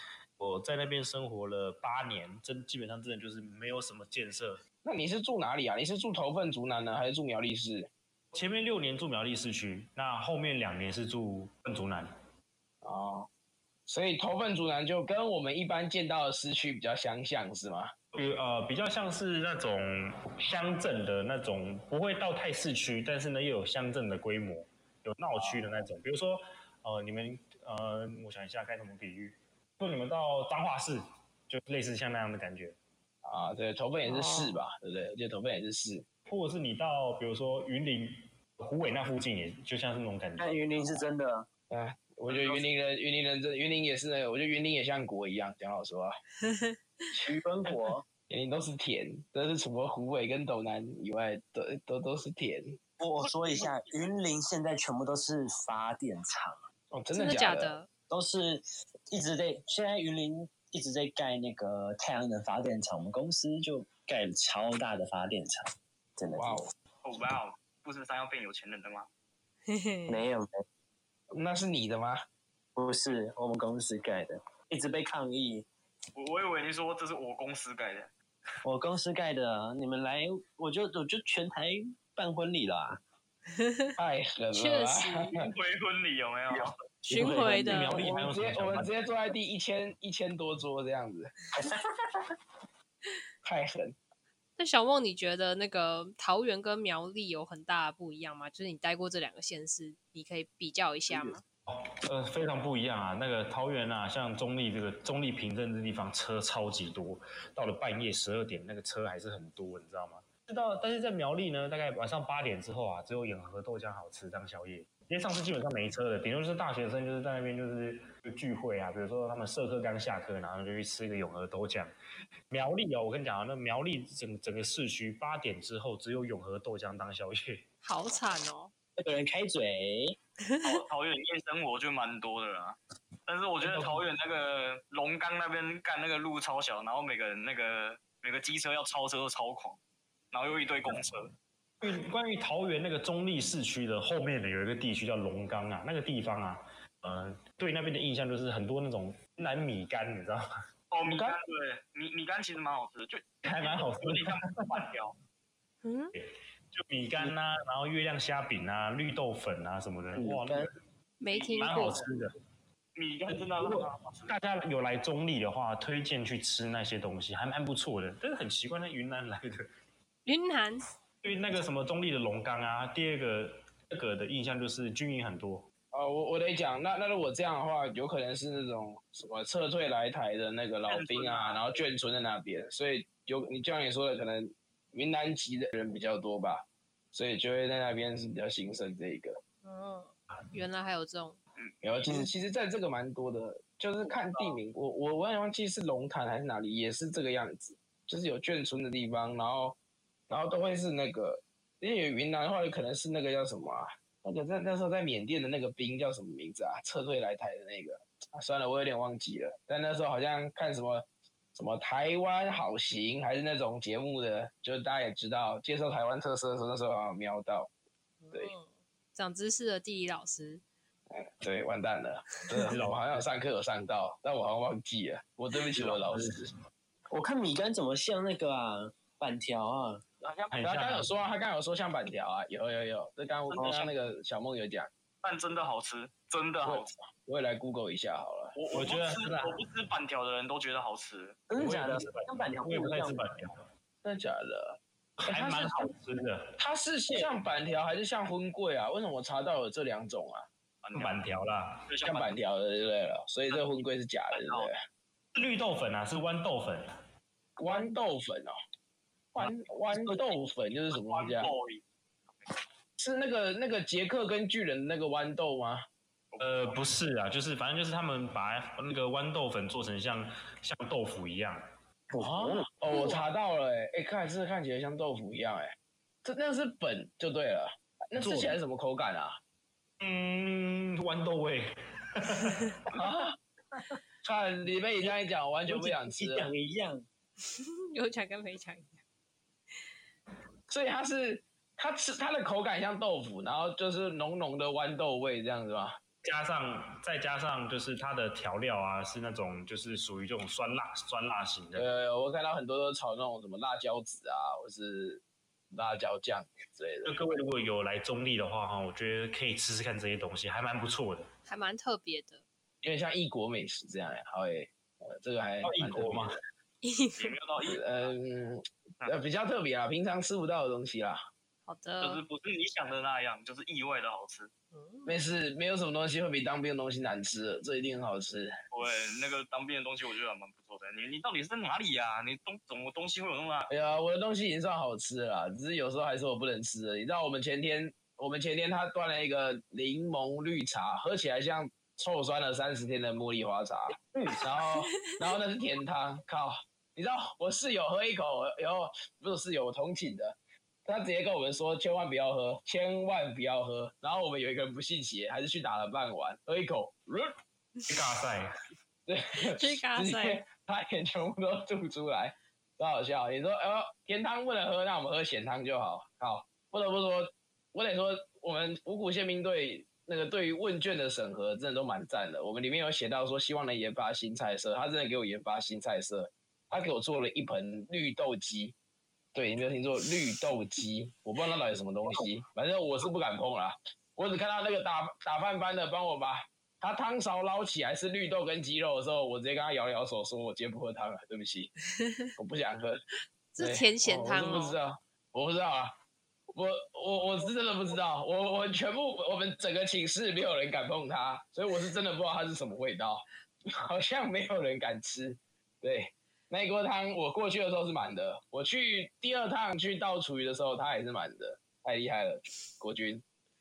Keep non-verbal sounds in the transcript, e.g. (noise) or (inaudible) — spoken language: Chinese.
我在那边生活了八年，真基本上真的就是没有什么建设。那你是住哪里啊？你是住头份竹南呢，还是住苗栗市？前面六年住苗栗市区，那后面两年是住笨竹南。哦，所以头份竹南就跟我们一般见到的市区比较相像，是吗？比呃比较像是那种乡镇的那种，不会到太市区，但是呢又有乡镇的规模，有闹区的那种。比如说呃你们呃，我想一下该怎么比喻，就你们到彰化市，就类似像那样的感觉，啊，对，头份也是哦市吧，对不对？我记得头份也是市，或者是你到比如说云林、湖尾那附近，也就像是那种感觉。但云林是真的，啊，我觉得云林人，云林人真，云林也是那个，我觉得云林也像国一样，讲老实话，徐分国，云林都是田，但是除了湖北跟斗南以外，都都都是田。我说一下，云林现在全部都是发电厂，哦，真真的的假假？的？都是一直在，现在云林一直在盖那个太阳能发电厂，我们公司就盖了超大的发电厂，真的，哇哦，哦哇哦，富士山要变有钱人了吗？嘿嘿， (laughs) 嗯没有没有那是你的吗？不是我们公司盖的，一直被抗议。我我以为你说这是我公司盖的，我公司盖的，你们来，我就我就全台办婚礼啦。太狠了吧！确 (laughs) 实回婚礼有没有？巡回的苗栗 (laughs) 我还们有直什么接想我们法直？接坐在第一千一千多桌这样 (laughs) 子，太狠！那小梦，你觉得那个桃园跟苗栗有很大的不一样吗？就是你待过这两个县市，你可以比较一下吗？呃，非常不一样啊！那个桃园啊，像中立这个中立平镇这地方，车超级多，到了半夜十二点，那个车还是很多，你知道吗？知道，但是在苗栗呢，大概晚上八点之后啊，只有永和豆浆好吃当宵夜，街上是基本上没车的，顶多就是大学生就是在那边就是就聚会啊，比如说他们社课刚下课，然后就去吃一个永和豆浆。苗栗哦，我跟你讲啊，那苗栗整整个市区八点之后只有永和豆浆当宵夜。好惨哦！那个人开嘴，桃桃园夜生活就蛮多的啦。但是我觉得桃园那个龙岗那边干那个路超小，然后每个人那个每个机车要超车都超狂，然后又一堆公车，关于关于桃园那个中立市区的后面呢，有一个地区叫龙岗啊，那个地方啊，呃，对那边的印象就是很多那种南米干，你知道吗？哦，米干对米米干其实蛮好吃的，就还蛮好吃有点的，像饭条。嗯，就米干呐、然后月亮虾饼啊、绿豆粉啊什么的，嗯哇，那个没听蛮好过吃的。米干真的很好吃，大家有来中立的话，推荐去吃那些东西，还蛮不错的。但是很奇怪，那云南来的云南对那个什么中立的龙岗啊，第二个第二个的印象就是均匀很多。哦，我我得讲，那那如果这样的话，有可能是那种什么撤退来台的那个老兵啊，然后眷村在那边，所以有你就像你说的，可能云南籍的人比较多吧，所以就会在那边是比较兴盛这一个。嗯哦，原来还有这种然后其实嗯其实在这个蛮多的，就是看地名，我我我也忘记是龙潭还是哪里，也是这个样子，就是有眷村的地方，然后然后都会是那个，因为云南的话可能是那个叫什么啊、那个在那时候在缅甸的那个兵叫什么名字啊？撤退来台的那个啊，算了，我有点忘记了。但那时候好像看什么什么台湾好行还是那种节目的，就是大家也知道介绍台湾特色的时候，那时候好像瞄到，对嗯，长知识的地理老 (laughs) 师，对，完蛋了，真的是我好像有上课有上到，但我好像忘记了，我对不起我的老师。我看米干怎么像那个啊，板条啊，好像很然后刚刚像有说啊，他刚刚有说像板条啊，有有有，这刚刚哦刚刚那个小梦有讲，但真的好吃，真的好吃。我也来 Google 一下好了。我我不觉得吃是啊我不吃板条的人都觉得好吃，真的我也假不太的吃板？跟板条我也不一太吃样。板条，真的假的？哎还它蛮是好吃的它是像板条还是像荤桂啊？为什么我查到有这两种啊？板条板条啦，就像像板条的对不对了？所以这荤桂是假的对不对？绿豆粉啊，是豌豆粉，豌豆粉哦，豌豌豆粉就是什么东西啊？ boy，是那个那个杰克跟巨人的那个豌豆吗？呃，不是啊，就是反正就是他们把那个豌豆粉做成像像豆腐一样，哦，哦，我查到了、欸，哎、看是看起来像豆腐一样、欸，哎，这那是本就对了，那吃起来是什么口感啊？嗯，豌豆味， (laughs) 啊，看你被你这样一讲，我完全不想吃了。讲一样，有讲跟没讲一样。所以它是它吃它的口感像豆腐，然后就是浓浓的豌豆味这样子吧。加上再加上就是它的调料啊，是那种就是属于这种酸辣酸辣型的，呃，我看到很多都炒那种什么辣椒籽啊，或是辣椒酱之类就的。各位如果有来中立的话哈，我觉得可以吃吃看这些东西，还蛮不错的。还蛮特别的。有点像异国美食这样、欸。好诶、呃，这个还到异蛮特别国嘛，也没有 (laughs) 到一，嗯，呃，比较特别啊，平常吃不到的东西啦。 (laughs) 好就是的，不是你想的那样，就是意外的好吃。嗯，没事，没有什么东西会比当兵的东西难吃的，这一定很好吃。对，那个当兵的东西我觉得还蛮不错的。你你到底是在哪里呀、你东怎么东西会有那么哎呀，我的东西已经算好吃了啦，只是有时候还是我不能吃的。你知道我们前天，我们前天他端了一个柠檬绿茶，喝起来像臭酸了三十天的茉莉花茶，然后然后那是甜汤，靠！你知道我室友喝一口，然后不是室友，我同寝的。他直接跟我们说，千万不要喝，千万不要喝。然后我们有一个人不信邪，还是去打了半碗，喝一口，嗯尬赛。对，去嘎直塞 (laughs) 接，把眼全部都吐出来，超好笑。你说，呃，甜汤不能喝，那我们喝咸汤就好。好，不得不说，我得说，我们五谷宪兵队那个对于问卷的审核真的都蛮赞的。我们里面有写到说，希望能研发新菜色，他真的给我研发新菜色，他给我做了一盆绿豆鸡。对，你没有听错，绿豆鸡，我不知道那到底什么东西，反正我是不敢碰啦。我只看到那个打打饭班的帮我把他汤勺捞起来是绿豆跟鸡肉的时候，我直接跟他摇了摇手，说我今天不喝汤了，对不起， (laughs) 我不想喝。是对甜咸我汤我是不知哦。道，我不知道啊，我我我是真的不知道，我我全部我们整个寝室没有人敢碰它，所以我是真的不知道它是什么味道， (laughs) 好像没有人敢吃。对，那一锅汤我过去的时候是满的，我去第二趟去倒厨余的时候它也是满的，太厉害了，国军，